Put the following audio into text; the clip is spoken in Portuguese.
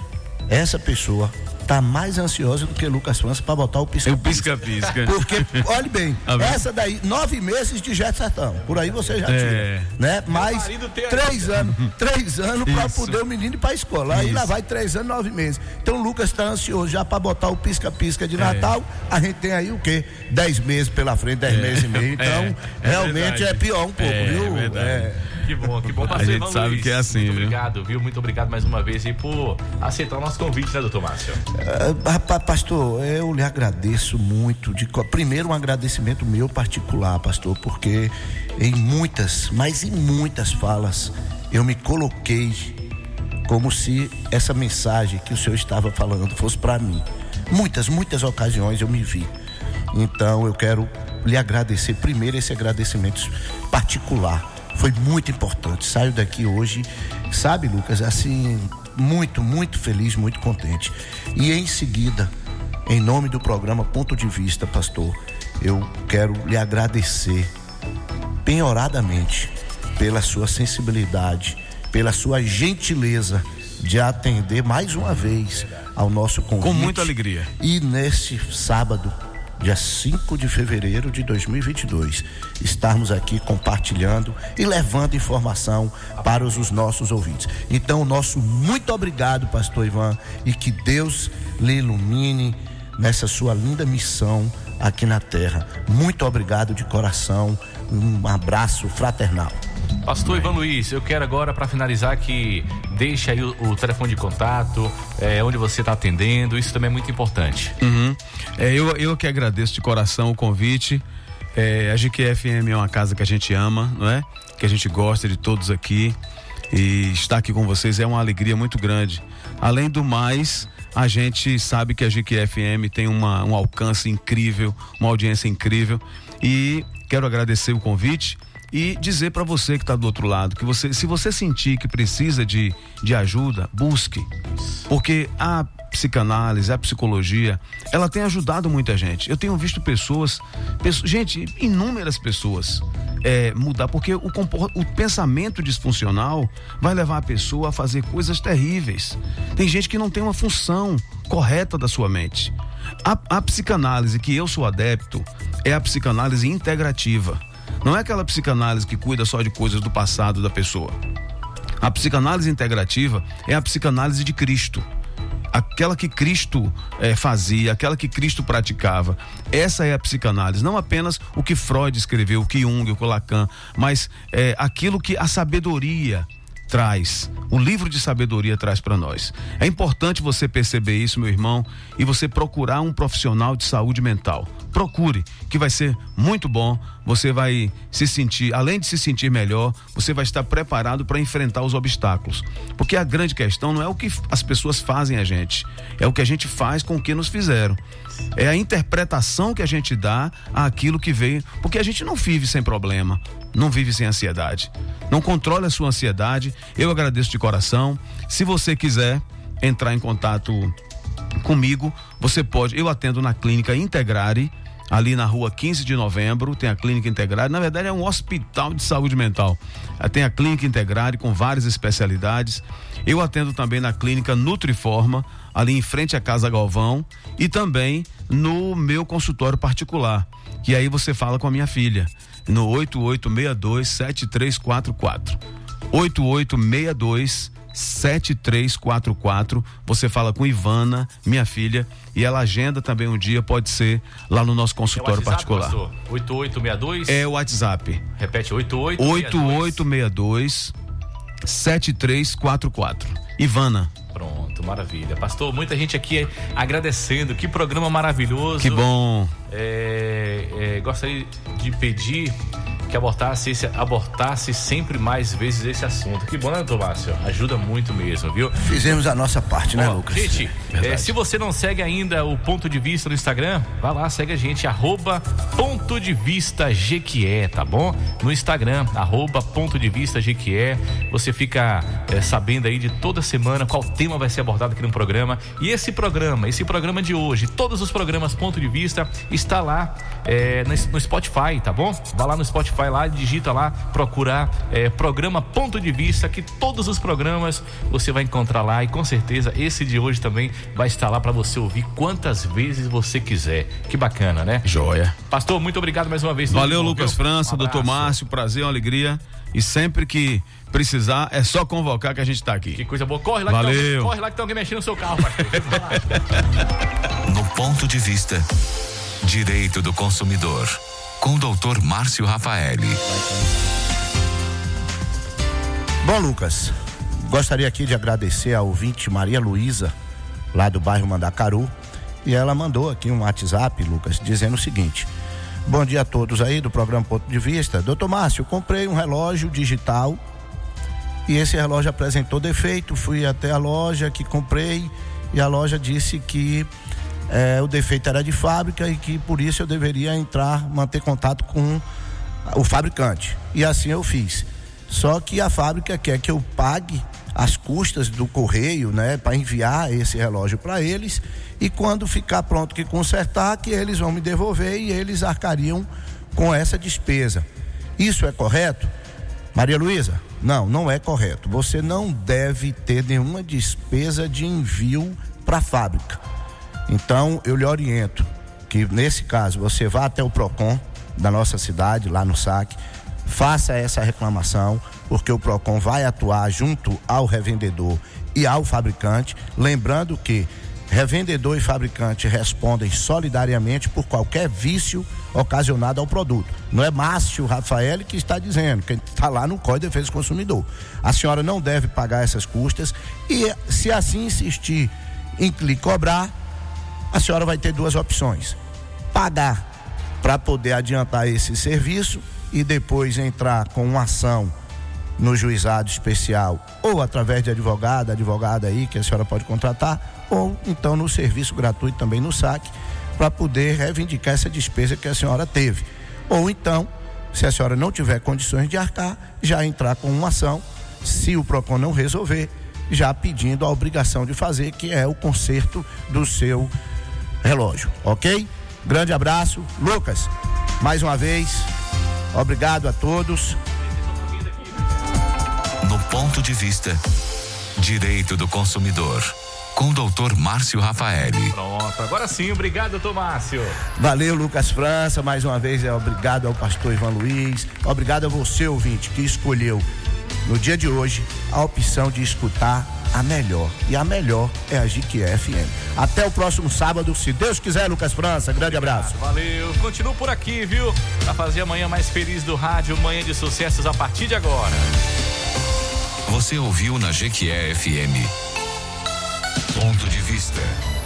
essa pessoa tá mais ansiosa do que Lucas França pra botar o pisca Eu pisca-pisca. Porque, olhe bem, Tá essa daí, nove meses de jet sertão. Por aí você já É. tira. Né? Mais três anos. Três anos pra Isso. poder o menino ir pra escola. Aí Isso. lá vai três anos, nove meses. Então o Lucas tá ansioso já pra botar o pisca-pisca É. de Natal. A gente tem aí o quê? Dez meses pela frente, dez meses e meio. Então, É, é realmente verdade. é pior um pouco, É, viu? é verdade. Que bom, que bom. A Pastor gente Ivan sabe Luiz, que é assim, Muito viu? obrigado, viu? Muito obrigado mais uma vez aí por aceitar o nosso convite, né, doutor Márcio? Rapaz, pastor, eu lhe agradeço muito. De, primeiro, um agradecimento meu particular, pastor, porque em muitas, mas em muitas falas, eu me coloquei como se essa mensagem que o senhor estava falando fosse para mim. Muitas, muitas ocasiões eu me vi. Então, eu quero lhe agradecer. Primeiro, esse agradecimento particular. Foi muito importante. Saio daqui hoje, sabe, Lucas, assim, muito, muito feliz, muito contente. E em seguida, em nome do programa Ponto de Vista, pastor, eu quero lhe agradecer penhoradamente pela sua sensibilidade, pela sua gentileza de atender mais uma vez ao nosso convite. Com muita alegria. E nesse sábado, dia 5 de fevereiro de 2022, estarmos aqui compartilhando e levando informação para os, os nossos ouvintes. Então, nosso muito obrigado, pastor Ivan, e que Deus lhe ilumine nessa sua linda missão aqui na terra. Muito obrigado de coração. Um abraço fraternal. Pastor Ivan Luiz, eu quero agora, para finalizar, que deixe aí o, o telefone de contato, é, onde você está atendendo, isso também é muito importante. Uhum. É, eu, eu que agradeço de coração o convite. É, a GQFM é uma casa que a gente ama, não é? Que a gente gosta de todos aqui. E estar aqui com vocês é uma alegria muito grande. Além do mais, a gente sabe que a GQFM tem uma, um alcance incrível, uma audiência incrível. E quero agradecer o convite e dizer para você que está do outro lado que você, se você sentir que precisa de, de ajuda, busque, porque a psicanálise, a psicologia, ela tem ajudado muita gente. Eu tenho visto pessoas, pessoas gente, inúmeras pessoas é, mudar, porque o, o pensamento disfuncional vai levar a pessoa a fazer coisas terríveis. Tem gente que não tem uma função correta da sua mente. A, a psicanálise que eu sou adepto é a psicanálise integrativa. Não é aquela psicanálise que cuida só de coisas do passado da pessoa. A psicanálise integrativa é a psicanálise de Cristo. Aquela que Cristo eh, fazia, aquela que Cristo praticava. Essa é a psicanálise. Não apenas o que Freud escreveu, o que Jung, o que Lacan, mas eh, aquilo que a sabedoria traz, o livro de sabedoria traz para nós. É importante você perceber isso, meu irmão, e você procurar um profissional de saúde mental. Procure, que vai ser muito bom. Você vai se sentir, além de se sentir melhor, você vai estar preparado para enfrentar os obstáculos. Porque a grande questão não é o que as pessoas fazem a gente, é o que a gente faz com o que nos fizeram. É a interpretação que a gente dá àquilo que veio, porque a gente não vive sem problema, não vive sem ansiedade. Não controle a sua ansiedade. Eu agradeço de coração. Se você quiser entrar em contato comigo, você pode. Eu atendo na clínica Integrare, ali na rua 15 de novembro, tem a clínica Integrare. Na verdade, é um hospital de saúde mental. Ah, Tem a clínica Integrare com várias especialidades. Eu atendo também na clínica Nutriforma, ali em frente à Casa Galvão, e também no meu consultório particular. Que aí você fala com a minha filha, no 8862-7344. 8862 7344. Você fala com Ivana, minha filha, e ela agenda também um dia, pode ser lá no nosso É consultório WhatsApp, particular. pastor? 8862. É o WhatsApp. Repete, 88. 8862 7344. Ivana. Pronto, maravilha. Pastor, muita gente aqui agradecendo. Que programa maravilhoso. Que bom. É, é, gostaria de pedir que abortasse, esse, abortasse sempre mais vezes esse assunto. Que bom, né, doutor Márcio? Ajuda muito mesmo, viu? Fizemos a nossa parte, né, Ó, Lucas? Gente, Verdade. é, se você não segue ainda o Ponto de Vista no Instagram, vai lá, segue a gente, arroba Ponto de Vista Jequié, tá bom? No Instagram, arroba Ponto de Vista Jequié, você fica é, sabendo aí de toda semana qual tema vai ser abordado aqui no programa. E esse programa, esse programa de hoje, todos os programas Ponto de Vista, está lá é, no, no Spotify, tá bom? Vai lá no Spotify lá, digita lá, procurar é, programa Ponto de Vista, que todos os programas você vai encontrar lá e com certeza esse de hoje também vai estar lá para você ouvir quantas vezes você quiser. Que bacana, né? Joia. Pastor, muito obrigado mais uma vez. Valeu, Lucas? França, Um doutor. Márcio, prazer, uma alegria. E sempre que precisar, é só convocar que a gente tá aqui. Que coisa boa. Corre lá, Que Valeu. alguém, corre lá que tem alguém mexendo no seu carro, pastor. No ponto de vista Direito do Consumidor, com o doutor Márcio Rafaeli. Bom, Lucas, gostaria aqui de agradecer a ouvinte Maria Luísa, lá do bairro Mandacaru, e ela mandou aqui um WhatsApp, Lucas, dizendo o seguinte: Bom dia a todos aí do programa Ponto de Vista. Doutor Márcio, comprei um relógio digital e esse relógio apresentou defeito. Fui até a loja que comprei e a loja disse que eh, o defeito era de fábrica e que por isso eu deveria entrar, manter contato com o fabricante. E assim eu fiz. Só que a fábrica quer que eu pague as custas do correio, né, para enviar esse relógio para eles e quando ficar pronto que consertar, que eles vão me devolver e eles arcariam com essa despesa. Isso é correto? Maria Luísa, não, não é correto. Você não deve ter nenhuma despesa de envio para a fábrica. Então, eu lhe oriento que, nesse caso, você vá até o PROCON da nossa cidade, lá no SAC, faça essa reclamação, porque o PROCON vai atuar junto ao revendedor e ao fabricante. Lembrando que revendedor e fabricante respondem solidariamente por qualquer vício ocasionado ao produto. Não é Márcio Rafael que está dizendo, que está lá no Código de Defesa do Consumidor. A senhora não deve pagar essas custas e, se assim insistir em lhe cobrar, a senhora vai ter duas opções: pagar para poder adiantar esse serviço e depois entrar com uma ação no juizado especial ou através de advogado, advogada aí que a senhora pode contratar, ou então no serviço gratuito também no saque, para poder reivindicar essa despesa que a senhora teve. Ou então se a senhora não tiver condições de arcar, já entrar com uma ação, se o PROCON não resolver, já pedindo a obrigação de fazer, que é o conserto do seu relógio, ok? Grande abraço. Lucas, mais uma vez, obrigado a todos. No ponto de vista, direito do consumidor, com o doutor Márcio Rafaeli. Pronto, agora sim, obrigado, doutor Márcio. Valeu, Lucas França. Mais uma vez, é obrigado ao pastor Ivan Luiz. Obrigado a você, ouvinte, que escolheu no dia de hoje a opção de escutar a melhor. E a melhor é a GQ FM. Até o próximo sábado, se Deus quiser, Lucas França. Grande abraço. Valeu, continuo por aqui, viu? Pra fazer a manhã mais feliz do rádio, manhã de sucessos a partir de agora. Você ouviu na Jequié FM. Ponto de vista.